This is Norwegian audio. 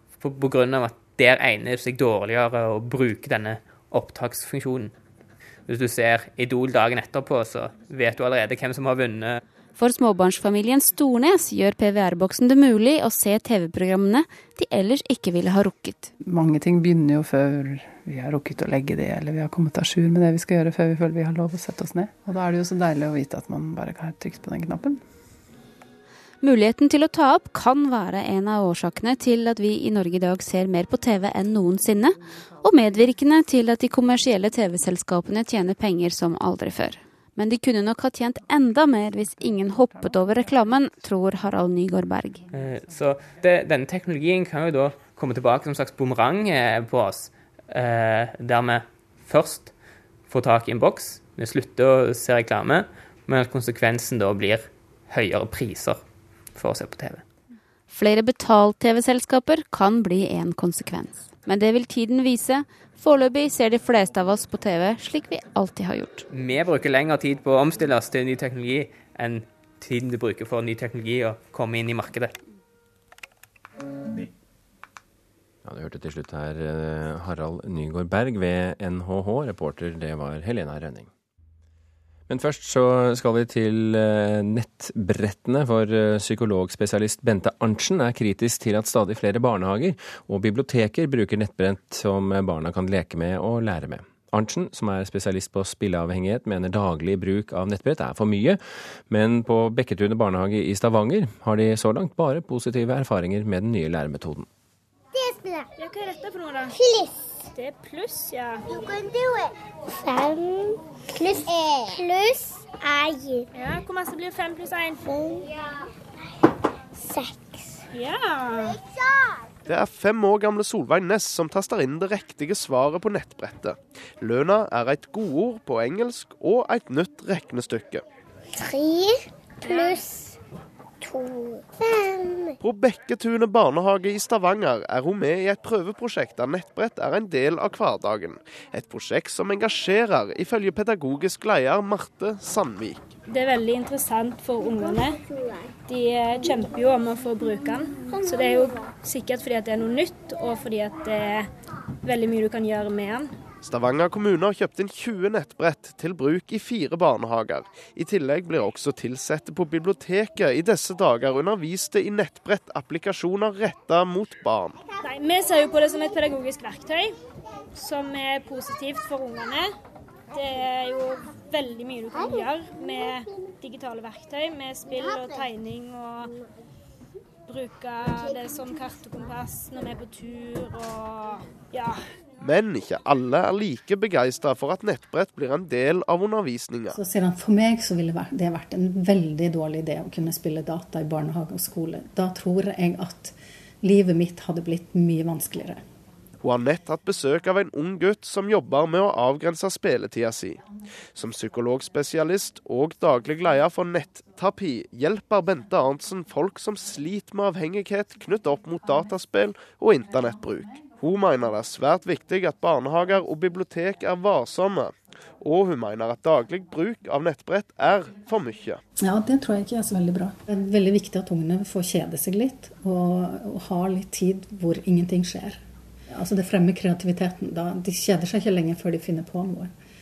På, på grunn av at der egner det seg dårligere å bruke denne opptaksfunksjonen. Hvis du ser Idol dagen etterpå, så vet du allerede hvem som har vunnet. For småbarnsfamilien Stornes gjør PVR-boksen det mulig å se TV-programmene de ellers ikke ville ha rukket. Mange ting begynner jo før vi har rukket å legge det, eller vi har kommet à jour med det vi skal gjøre før vi føler vi har lov å sette oss ned. Og da er det jo så deilig å vite at man bare kan trykke på den knappen. Muligheten til å ta opp kan være en av årsakene til at vi i Norge i dag ser mer på TV enn noensinne, og medvirkende til at de kommersielle TV-selskapene tjener penger som aldri før. Men de kunne nok ha tjent enda mer hvis ingen hoppet over reklamen, tror Harald Nygaard Berg. Eh, så det, denne teknologien kan jo da komme tilbake som en slags bumerang eh, på oss, eh, der vi først får tak i en boks, vi slutter å se reklame, men at konsekvensen da blir høyere priser for å se på TV. Flere betalt-TV-selskaper kan bli en konsekvens. Men det vil tiden vise. Foreløpig ser de fleste av oss på TV slik vi alltid har gjort. Vi bruker lengre tid på å omstille oss til ny teknologi enn tiden du bruker for ny teknologi å komme inn i markedet. Ja, Du hørte til slutt her eh, Harald Nygaard Berg ved NHH. Reporter det var Helena Rønning. Men først så skal vi til eh, nettbrettene, for eh, psykologspesialist Bente Arntzen er kritisk til at stadig flere barnehager og biblioteker bruker nettbrett som barna kan leke med og lære med. Arntzen, som er spesialist på spilleavhengighet, mener daglig bruk av nettbrett er for mye, men på Bekketunet barnehage i Stavanger har de så langt bare positive erfaringer med den nye læremetoden. Det spiller. Ja, hva er dette for noe, da? Fliss. Det er pluss, ja. You can do it. Fem pluss pluss én. Ja, hvor masse blir fem pluss én? Seks. Ja. Det er fem år gamle Solveig Næss som taster inn det riktige svaret på nettbrettet. Løna er et godord på engelsk og et nytt regnestykke. Tre pluss På Bekketunet barnehage i Stavanger er hun med i et prøveprosjekt der nettbrett er en del av hverdagen. Et prosjekt som engasjerer, ifølge pedagogisk leder Marte Sandvik. Det er veldig interessant for ungene. De kjemper jo om å få bruke den. Så det er jo sikkert fordi at det er noe nytt, og fordi at det er veldig mye du kan gjøre med den. Stavanger kommune har kjøpt inn 20 nettbrett til bruk i fire barnehager. I tillegg blir også ansatte på biblioteket i disse dager underviste i nettbrettapplikasjoner retta mot barn. Nei, Vi ser jo på det som et pedagogisk verktøy, som er positivt for ungene. Det er jo veldig mye du kan gjøre med digitale verktøy, med spill og tegning og bruke det som kart og kompass når vi er på tur og ja. Men ikke alle er like begeistra for at nettbrett blir en del av undervisninga. For meg så ville det vært en veldig dårlig idé å kunne spille data i barnehage og skole. Da tror jeg at livet mitt hadde blitt mye vanskeligere. Hun har nett hatt besøk av en ung gutt som jobber med å avgrense spilletida si. Som psykologspesialist og daglig leder for netterapi hjelper Bente Arntzen folk som sliter med avhengighet knyttet opp mot dataspill og internettbruk. Hun mener det er svært viktig at barnehager og bibliotek er varsomme, og hun mener at daglig bruk av nettbrett er for mye. Ja, det tror jeg ikke er så veldig bra. Det er veldig viktig at ungene får kjede seg litt, og, og har litt tid hvor ingenting skjer. Altså det fremmer kreativiteten. Da, de kjeder seg ikke lenger før de finner på noe.